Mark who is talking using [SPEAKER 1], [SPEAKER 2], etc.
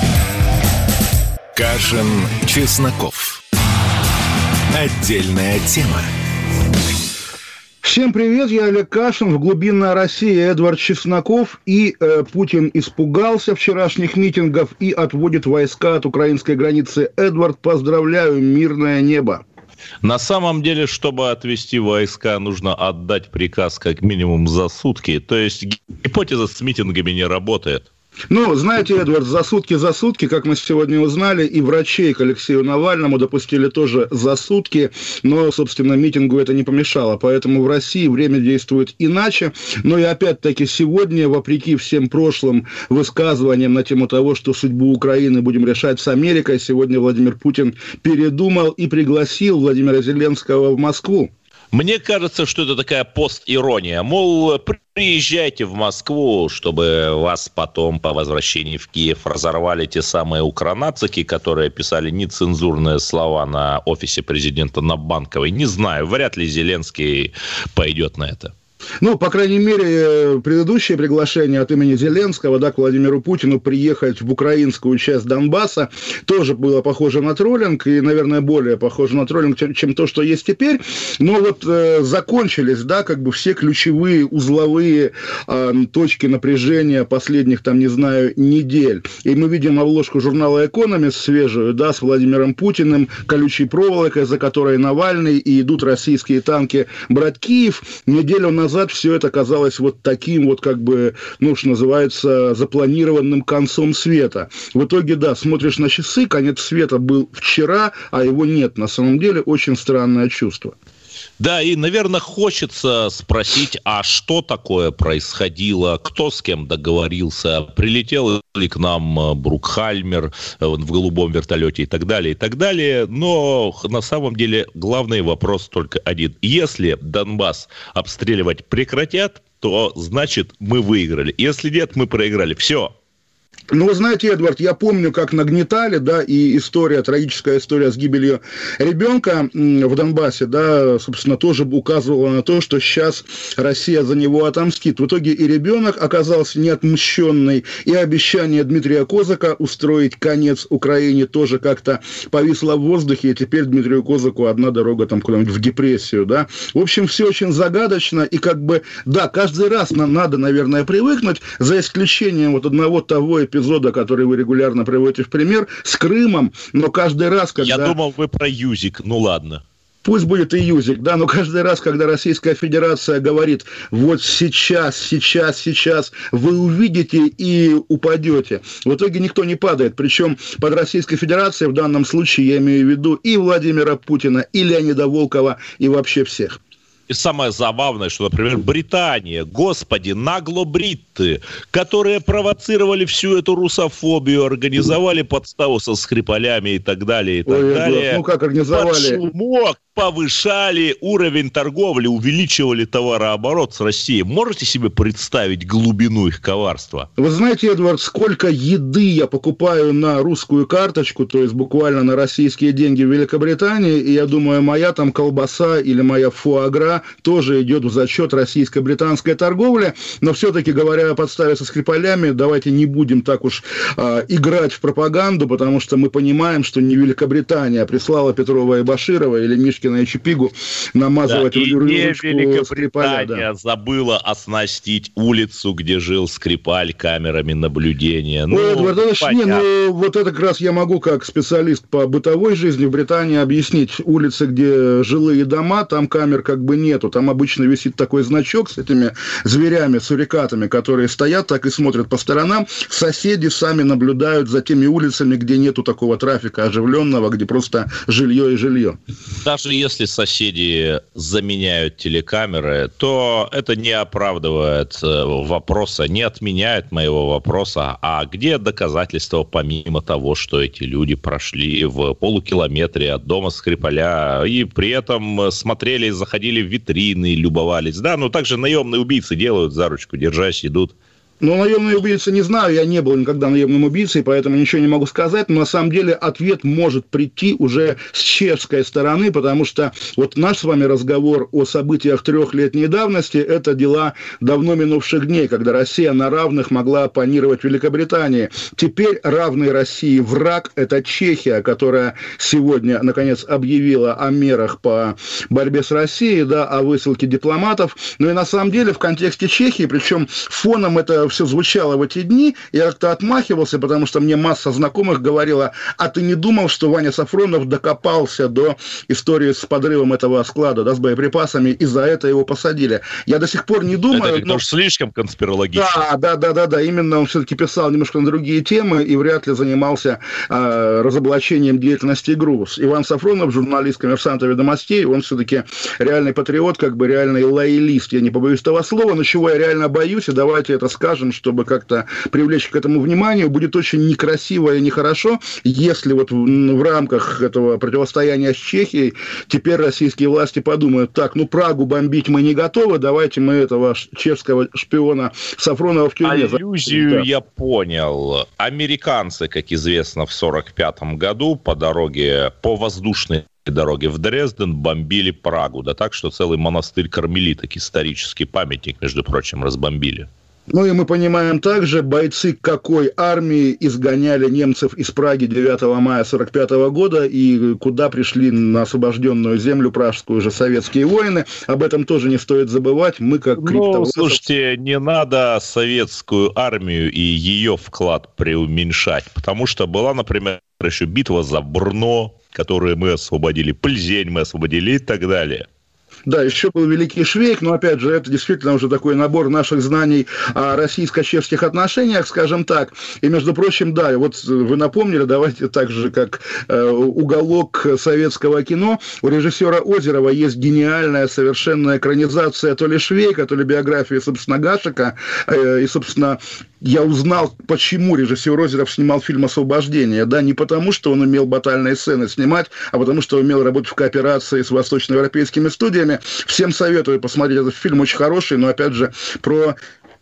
[SPEAKER 1] Кашин, Чесноков. Отдельная тема.
[SPEAKER 2] Всем привет, я Олег Кашин, в глубинной России Эдвард Чесноков, и э, Путин испугался вчерашних митингов и отводит войска от украинской границы. Эдвард, поздравляю, мирное небо.
[SPEAKER 3] На самом деле, чтобы отвести войска, нужно отдать приказ как минимум за сутки. То есть гипотеза с митингами не работает.
[SPEAKER 2] Ну, знаете, Эдвард, за сутки за сутки, как мы сегодня узнали, и врачей к Алексею Навальному допустили тоже за сутки, но, собственно, митингу это не помешало. Поэтому в России время действует иначе. Но и опять-таки сегодня, вопреки всем прошлым высказываниям на тему того, что судьбу Украины будем решать с Америкой, сегодня Владимир Путин передумал и пригласил Владимира Зеленского в Москву.
[SPEAKER 3] Мне кажется, что это такая пост-ирония. Мол, приезжайте в Москву, чтобы вас потом по возвращении в Киев разорвали те самые укронацики, которые писали нецензурные слова на офисе президента на Банковой. Не знаю, вряд ли Зеленский пойдет на это.
[SPEAKER 2] Ну, по крайней мере, предыдущее приглашение от имени Зеленского, да, к Владимиру Путину приехать в украинскую часть Донбасса тоже было похоже на троллинг, и, наверное, более похоже на троллинг, чем, чем то, что есть теперь. Но вот э, закончились, да, как бы все ключевые узловые э, точки напряжения последних, там, не знаю, недель. И мы видим обложку журнала «Экономист» свежую, да, с Владимиром Путиным, колючей проволокой, за которой Навальный, и идут российские танки брать Киев. Неделю назад назад все это казалось вот таким вот, как бы, ну, что называется, запланированным концом света. В итоге, да, смотришь на часы, конец света был вчера, а его нет. На самом деле, очень странное чувство.
[SPEAKER 3] Да, и, наверное, хочется спросить, а что такое происходило, кто с кем договорился, прилетел ли к нам э, Брукхальмер э, в голубом вертолете и так далее, и так далее. Но на самом деле главный вопрос только один. Если Донбасс обстреливать прекратят, то значит мы выиграли. Если нет, мы проиграли. Все,
[SPEAKER 2] ну, вы знаете, Эдвард, я помню, как нагнетали, да, и история, трагическая история с гибелью ребенка в Донбассе, да, собственно, тоже указывала на то, что сейчас Россия за него отомстит. В итоге и ребенок оказался неотмщенный, и обещание Дмитрия Козака устроить конец Украине тоже как-то повисло в воздухе, и теперь Дмитрию Козаку одна дорога там куда-нибудь в депрессию, да. В общем, все очень загадочно, и как бы, да, каждый раз нам надо, наверное, привыкнуть, за исключением вот одного того эпизода, который вы регулярно приводите в пример, с Крымом, но каждый раз, когда...
[SPEAKER 3] Я думал, вы про Юзик, ну ладно.
[SPEAKER 2] Пусть будет и юзик, да, но каждый раз, когда Российская Федерация говорит, вот сейчас, сейчас, сейчас, вы увидите и упадете. В итоге никто не падает. Причем под Российской Федерацией в данном случае я имею в виду и Владимира Путина, и Леонида Волкова, и вообще всех.
[SPEAKER 3] И самое забавное, что, например, Британия, господи, нагло-бритты, которые провоцировали всю эту русофобию, организовали подставу со скрипалями и так далее, и так Ой, далее.
[SPEAKER 2] Ну, как организовали? Под
[SPEAKER 3] шумок повышали уровень торговли, увеличивали товарооборот с Россией. Можете себе представить глубину их коварства?
[SPEAKER 2] Вы знаете, Эдвард, сколько еды я покупаю на русскую карточку, то есть буквально на российские деньги в Великобритании, и я думаю, моя там колбаса или моя фуагра тоже идет в зачет российско-британской торговли, но все-таки, говоря о подставе со скрипалями, давайте не будем так уж э, играть в пропаганду, потому что мы понимаем, что не Великобритания прислала Петрова и Баширова или Миш Пушкина и Чипигу намазывать
[SPEAKER 3] да, не Великобритания да. забыла оснастить улицу, где жил Скрипаль камерами наблюдения.
[SPEAKER 2] Ну, Эдвард, это не, ну, вот это как раз я могу как специалист по бытовой жизни в Британии объяснить. Улицы, где жилые дома, там камер как бы нету. Там обычно висит такой значок с этими зверями, сурикатами, которые стоят так и смотрят по сторонам. Соседи сами наблюдают за теми улицами, где нету такого трафика оживленного, где просто жилье и жилье.
[SPEAKER 3] Даже если соседи заменяют телекамеры, то это не оправдывает э, вопроса, не отменяет моего вопроса, а где доказательства помимо того, что эти люди прошли в полукилометре от дома Скрипаля и при этом смотрели, заходили в витрины, любовались. Да, но также наемные убийцы делают за ручку, держась, идут
[SPEAKER 2] Ну, наемный убийца не знаю, я не был никогда наемным убийцей, поэтому ничего не могу сказать, но на самом деле ответ может прийти уже с чешской стороны, потому что вот наш с вами разговор о событиях трехлетней давности – это дела давно минувших дней, когда Россия на равных могла оппонировать Великобритании. Теперь равный России враг – это Чехия, которая сегодня, наконец, объявила о мерах по борьбе с Россией, да, о высылке дипломатов. Ну и на самом деле в контексте Чехии, причем фоном это все звучало в эти дни, я как-то отмахивался, потому что мне масса знакомых говорила, а ты не думал, что Ваня Сафронов докопался до истории с подрывом этого склада, да, с боеприпасами, и за это его посадили. Я до сих пор не думаю...
[SPEAKER 3] Это но... слишком конспирологично.
[SPEAKER 2] Да, да, да, да, да, именно он все-таки писал немножко на другие темы и вряд ли занимался э, разоблачением деятельности ГРУС. Иван Сафронов, журналист коммерсанта ведомостей, он все-таки реальный патриот, как бы реальный лоялист, я не побоюсь этого слова, но чего я реально боюсь, и давайте это скажем, скажем, чтобы как-то привлечь к этому внимание, будет очень некрасиво и нехорошо, если вот в, в рамках этого противостояния с Чехией теперь российские власти подумают, так, ну Прагу бомбить мы не готовы, давайте мы этого чешского шпиона Сафронова в тюрьме.
[SPEAKER 3] Аллюзию да. я понял. Американцы, как известно, в 1945 году по дороге, по воздушной дороге в Дрезден бомбили Прагу, да так, что целый монастырь кармелиток, исторический памятник, между прочим, разбомбили.
[SPEAKER 2] Ну и мы понимаем также, бойцы какой армии изгоняли немцев из Праги 9 мая 1945 года и куда пришли на освобожденную землю пражскую же советские воины. Об этом тоже не стоит забывать. Мы как
[SPEAKER 3] Ну, слушайте, не надо советскую армию и ее вклад преуменьшать, потому что была, например, еще битва за Брно, которую мы освободили, Пльзень мы освободили и так далее.
[SPEAKER 2] Да, еще был Великий Швейк, но, опять же, это действительно уже такой набор наших знаний о российско-чешских отношениях, скажем так. И, между прочим, да, вот вы напомнили, давайте так же, как э, уголок советского кино, у режиссера Озерова есть гениальная совершенно экранизация то ли Швейка, то ли биографии, собственно, Гашика. Э, и, собственно, я узнал, почему режиссер Озеров снимал фильм «Освобождение». Да, не потому, что он умел батальные сцены снимать, а потому, что умел работать в кооперации с восточноевропейскими студиями. Всем советую посмотреть этот фильм, очень хороший, но, опять же, про